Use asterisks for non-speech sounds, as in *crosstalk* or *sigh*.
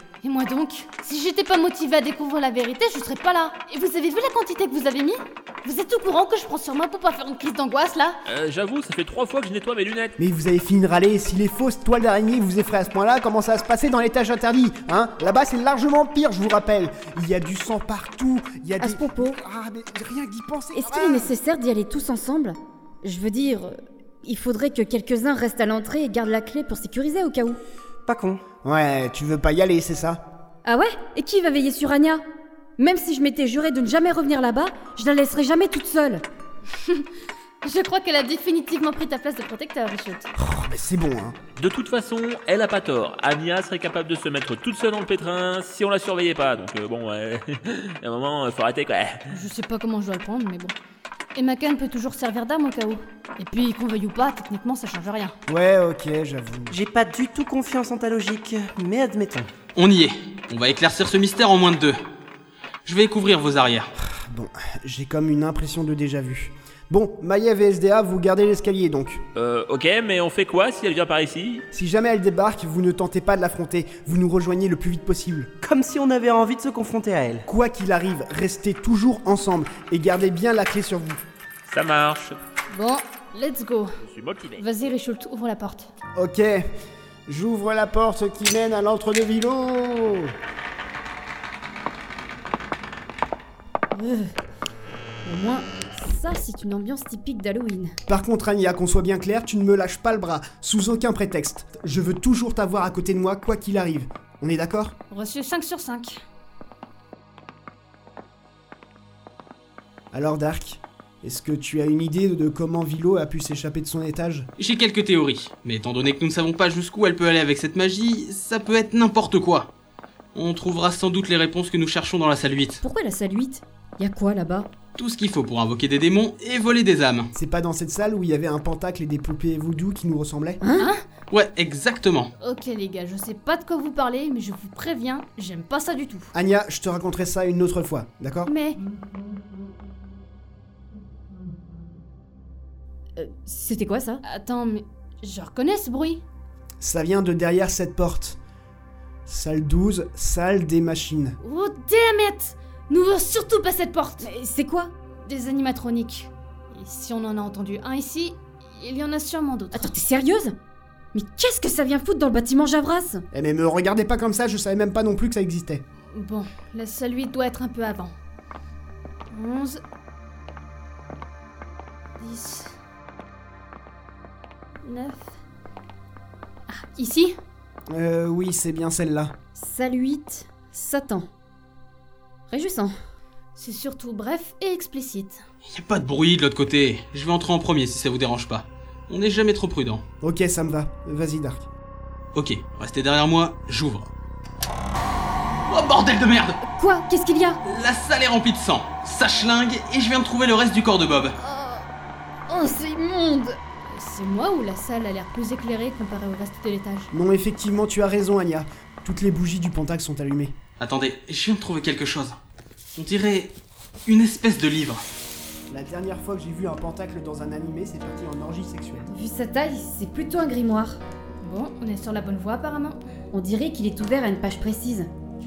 Et moi donc Si j'étais pas motivée à découvrir la vérité, je serais pas là. Et vous avez vu la quantité que vous avez mis Vous êtes au courant que je prends sur moi pour pas faire une crise d'angoisse là Euh, J'avoue, ça fait trois fois que je nettoie mes lunettes. Mais vous avez fini de râler, si les fausses toiles d'araignée vous effraient à ce point-là, comment ça va se passer dans l'étage interdit Hein Là-bas, c'est largement pire, je vous rappelle. Il y a du sang partout, il y a À des... ce propos, Ah, mais rien que d'y penser est-ce ah qu'il est nécessaire d'y aller tous ensemble Je veux dire, il faudrait que quelques-uns restent à l'entrée et gardent la clé pour sécuriser au cas où. Pas con. Ah. Ouais, tu veux pas y aller, c'est ça Ah ouais Et qui va veiller sur Anya Même si je m'étais juré de ne jamais revenir là-bas, je la laisserai jamais toute seule. Je crois qu'elle a définitivement pris ta place de protecteur, Richard. Oh, mais c'est bon, hein. De toute façon, elle a pas tort. Anya serait capable de se mettre toute seule dans le pétrin si on la surveillait pas. Donc euh, bon, ouais. *laughs* à un moment, euh, faut arrêter quoi. Je sais pas comment je dois le prendre, mais bon. Et ma canne peut toujours servir d'âme au cas où. Et puis, qu'on veuille ou pas, techniquement, ça change rien. Ouais, ok, j'avoue. J'ai pas du tout confiance en ta logique, mais admettons. On y est. On va éclaircir ce mystère en moins de deux. Je vais couvrir vos arrières. Bon, j'ai comme une impression de déjà-vu. Bon, Maiev et SDA, vous gardez l'escalier donc. Euh, ok, mais on fait quoi si elle vient par ici Si jamais elle débarque, vous ne tentez pas de l'affronter, vous nous rejoignez le plus vite possible. Comme si on avait envie de se confronter à elle. Quoi qu'il arrive, restez toujours ensemble et gardez bien la clé sur vous. Ça marche. Bon, let's go. Je suis motivé. Vas-y, Richard, ouvre la porte. Ok, j'ouvre la porte qui mène à Oh. l'entre de Vilo. Euh, Au moins, ça c'est une ambiance typique d'Halloween. Par contre, Anya, qu'on soit bien clair, tu ne me lâches pas le bras, sous aucun prétexte. Je veux toujours t'avoir à côté de moi, quoi qu'il arrive. On est d'accord Reçu 5 sur 5. Alors, Dark, est-ce que tu as une idée de comment Vilo a pu s'échapper de son étage J'ai quelques théories, mais étant donné que nous ne savons pas jusqu'où elle peut aller avec cette magie, ça peut être n'importe quoi. On trouvera sans doute les réponses que nous cherchons dans la salle 8. Pourquoi la salle 8 Y'a quoi là-bas Tout ce qu'il faut pour invoquer des démons et voler des âmes. C'est pas dans cette salle où il y avait un pentacle et des poupées voodoo qui nous ressemblaient Ouais, exactement. Ok, les gars, je sais pas de quoi vous parlez, mais je vous préviens, j'aime pas ça du tout. Anya, je te raconterai ça une autre fois, d'accord Mais Euh, C'était quoi ça attends, mais je reconnais ce bruit. Ça vient de derrière cette porte. Salle 12, salle des machines. Oh damn it N'ouvre surtout pas cette porte Mais C'est quoi Des animatroniques. Et si on en a entendu un ici, il y en a sûrement d'autres. Attends, t'es sérieuse Mais qu'est-ce que ça vient foutre dans le bâtiment Javras Eh mais me regardez pas comme ça, je savais même pas non plus que ça existait. Bon, là, celui doit être un peu avant. 11. 10. 9. Ah, ici Euh, oui, c'est bien celle-là. Salut 8, Satan. Réjouissant. C'est surtout bref et explicite. Y a pas de bruit de l'autre côté. Je vais entrer en premier si ça vous dérange pas. On n'est jamais trop prudent. Ok, ça me va. Vas-y, Dark. Ok, restez derrière moi, j'ouvre. Oh bordel de merde Quoi Qu'est-ce qu'il y a La salle est remplie de sang. Ça chlingue et je viens de trouver le reste du corps de Bob. Oh, c'est immonde C'est moi ou la salle a l'air plus éclairée comparée au reste de l'étage Non, effectivement, tu as raison, Anya. Toutes les bougies du Pentax sont allumées. Attendez, je viens de trouver quelque chose. On dirait une espèce de livre. La dernière fois que j'ai vu un pentacle dans un animé, c'est parti en orgie sexuelle. Vu sa taille, c'est plutôt un grimoire. Bon, on est sur la bonne voie apparemment. On dirait qu'il est ouvert à une page précise.